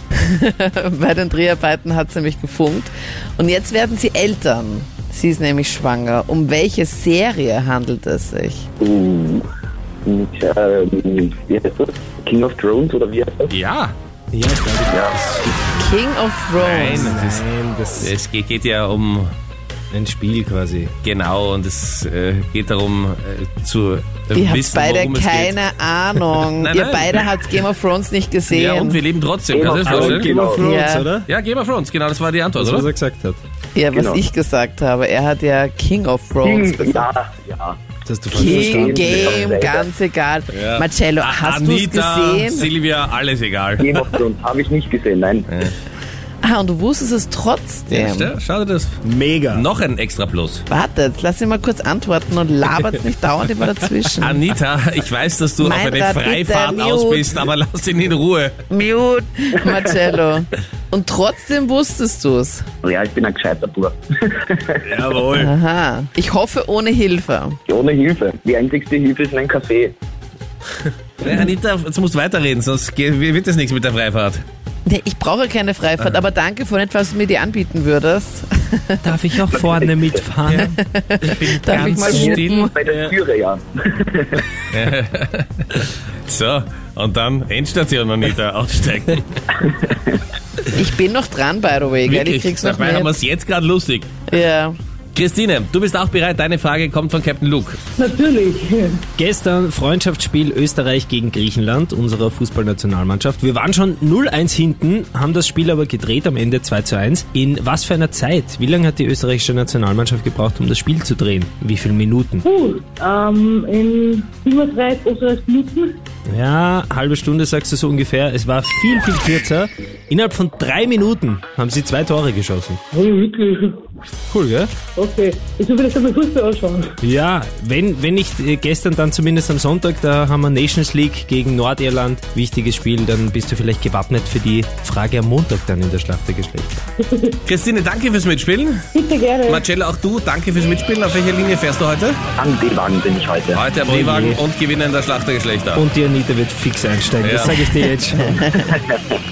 Bei den Dreharbeiten hat sie mich gefunkt. Und jetzt werden sie Eltern. Sie ist nämlich schwanger. Um welche Serie handelt es sich? uh, mit, ähm, wie heißt das? King of Thrones oder wie heißt das? Ja. Ja, ist da- King of Thrones. Nein, Also das ist, Nein, das ist es geht geht ja um ein Spiel quasi. genau und es äh, geht darum äh, zu äh, Ihr habt wissen, beide worum es keine Ahnung. Nein, Ihr nein. beide habt Game of Thrones nicht geht. gesehen. Ja, und wir leben trotzdem, kannst du das Game of vorstellen? Thrones, genau. Thrones, Ja. oder? Ja, Game of Thrones, genau, das war die Antwort, Also Das, was oder? er gesagt hat. Ja, was Genau. ich gesagt habe. Er hat ja King of Thrones King, gesagt. ja, ja. Das hast du falsch King, verstanden. Game, ganz egal. Marcello, hast du es Ah, Anita, gesehen? Silvia, alles egal. Game of Thrones habe ich nicht gesehen, nein. Ah, und du wusstest es trotzdem. Ja, Schau dir das. Mega. Noch ein extra Plus. Wartet, lass ihn mal kurz antworten und labert nicht dauernd immer dazwischen. Anita, ich weiß, dass du Mein auf eine Gott, bitte, Freifahrt mute. aus bist, aber lass ihn in Ruhe. Mute, Marcello. Und trotzdem wusstest du es. Ja, ich bin ein gescheiter Bub. Jawohl. Aha. Ich hoffe ohne Hilfe. Ohne Hilfe. Die einzigste Hilfe ist mein Kaffee. Äh, Anita, jetzt musst du weiterreden, sonst ge- wird das nichts mit der Freifahrt. Nee, ich brauche keine Freifahrt, aber danke für nicht, falls du mir die anbieten würdest. Darf ich auch vorne mitfahren? Darf ich mal hupen? Bei der Türe, ja. So, und dann Endstation, Anita, aussteigen. Ich bin noch dran, by the way. Gell? Ich krieg's noch Dabei haben wir mit. es jetzt gerade lustig. Ja. Christine, du bist auch bereit. Deine Frage kommt von Captain Luke. Natürlich. Gestern Freundschaftsspiel Österreich gegen Griechenland unserer Fußballnationalmannschaft. Wir waren schon 0-1 hinten, haben das Spiel aber gedreht am Ende 2-1. In was für einer Zeit? Wie lange hat die österreichische Nationalmannschaft gebraucht, um das Spiel zu drehen? Wie viele Minuten? Puh, ähm, in 37 Minuten. Ja, halbe Stunde sagst du so ungefähr. Es war viel, viel kürzer. Innerhalb von drei Minuten haben sie zwei Tore geschossen. Wirklich. Cool, gell? Okay. Jetzt will ich das mal Fußball anschauen. Ja, wenn, wenn nicht äh, gestern, dann zumindest am Sonntag, da haben wir Nations League gegen Nordirland. Wichtiges Spiel, dann bist du vielleicht gewappnet für die Frage am Montag dann in der Schlacht der Geschlechter. Christine, danke fürs Mitspielen. Bitte gerne. Marcella, auch du, danke fürs Mitspielen. Auf welcher Linie fährst du heute? An dem Wagen bin ich heute. Heute am Oh je. Drehwagen und Gewinner in der Schlacht der Geschlechter. Und die Anita wird fix einsteigen, Ja. das sage ich dir jetzt schon.